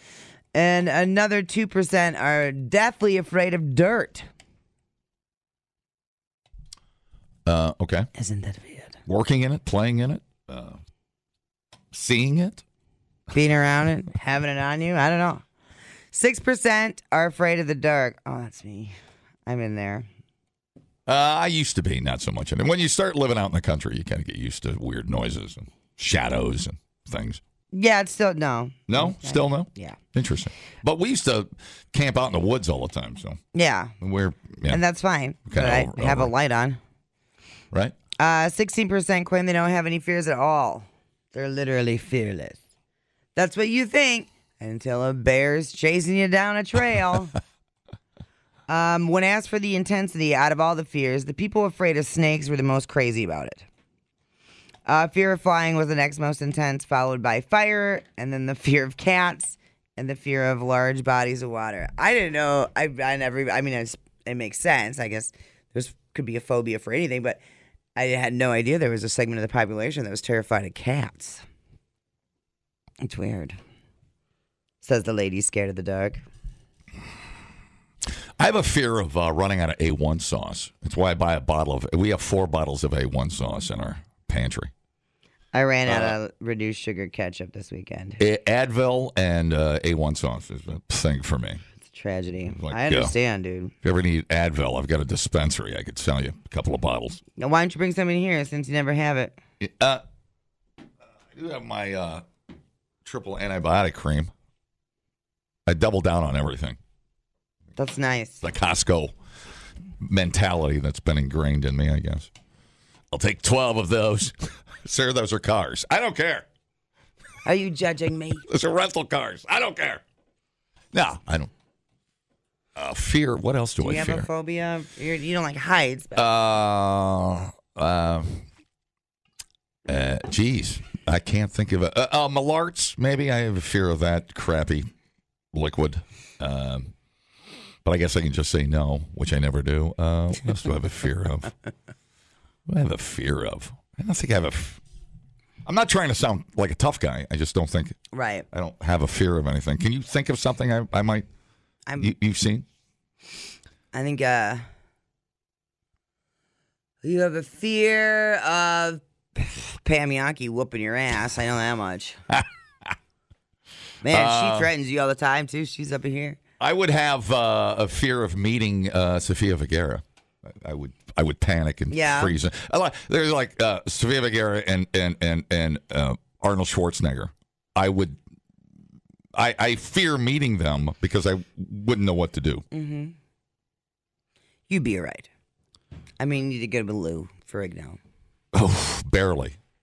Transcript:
And another 2% are deathly afraid of dirt. Uh, okay. Isn't that weird? Working in it, playing in it, uh, seeing it. being around it, having it on you. I don't know. Six percent are afraid of the dark. Oh, that's me. I'm in there. Uh, I used to be, not so much. And when you start living out in the country, you kind of get used to weird noises and shadows and things. Yeah, it's still no. No, still no. Yeah. Interesting. But we used to camp out in the woods all the time, so Yeah. we're yeah, And that's fine. Okay, but I over- have a over. light on. right. Uh sixteen percent claim they don't have any fears at all. They're literally fearless. That's what you think. until a bear's chasing you down a trail. um, when asked for the intensity out of all the fears, the people afraid of snakes were the most crazy about it. Uh, fear of flying was the next most intense, followed by fire, and then the fear of cats and the fear of large bodies of water. I didn't know. I I never. I mean, it's, it makes sense. I guess there's could be a phobia for anything, but I had no idea there was a segment of the population that was terrified of cats. It's weird. Says the lady scared of the dark. I have a fear of uh, running out of A1 sauce. That's why I buy a bottle of. We have four bottles of A1 sauce in our pantry. I ran out Uh-huh. of reduced sugar ketchup this weekend. A- Advil and uh, A1 sauce is a thing for me. It's a tragedy. Like, I yeah. understand, dude. If you ever need Advil, I've got a dispensary. I could sell you a couple of bottles. Now, why don't you bring some in here since you never have it? Uh, I do have my uh, triple antibiotic cream. I double down on everything. That's nice. the Costco mentality that's been ingrained in me, I guess. I'll take 12 of those. Sir, those are cars. I don't care. Are you judging me? Those are rental cars. I don't care. No, I don't. Uh, fear. What else do, Do I you have fear? a phobia? of- You're, you don't like heights, but uh, uh, uh, geez, I can't think of a. Uh, uh, Malarts, maybe. I have a fear of that crappy liquid. Um, but I guess I can just say no, which I never do. Uh, what else do I have a fear of? What do I have a fear of? I don't think I have a. F- I'm not trying to sound like a tough guy. I just don't think right. I don't have a fear of anything. Can you think of something I, I might I'm. you, you've seen? I think uh, you have a fear of Pam Yonke whooping your ass. I know that much. Man, she threatens you all the time too. She's up in here. I would have uh, a fear of meeting uh, Sofia Vergara. I- I would I would panic and Yeah. freeze. A lot, there's like uh, Sofia Vergara and and and and uh, Arnold Schwarzenegger. I would I I fear meeting them because I wouldn't know what to do. You'd be all right. I mean, you need to go to Lou for Ignal. Oh, barely.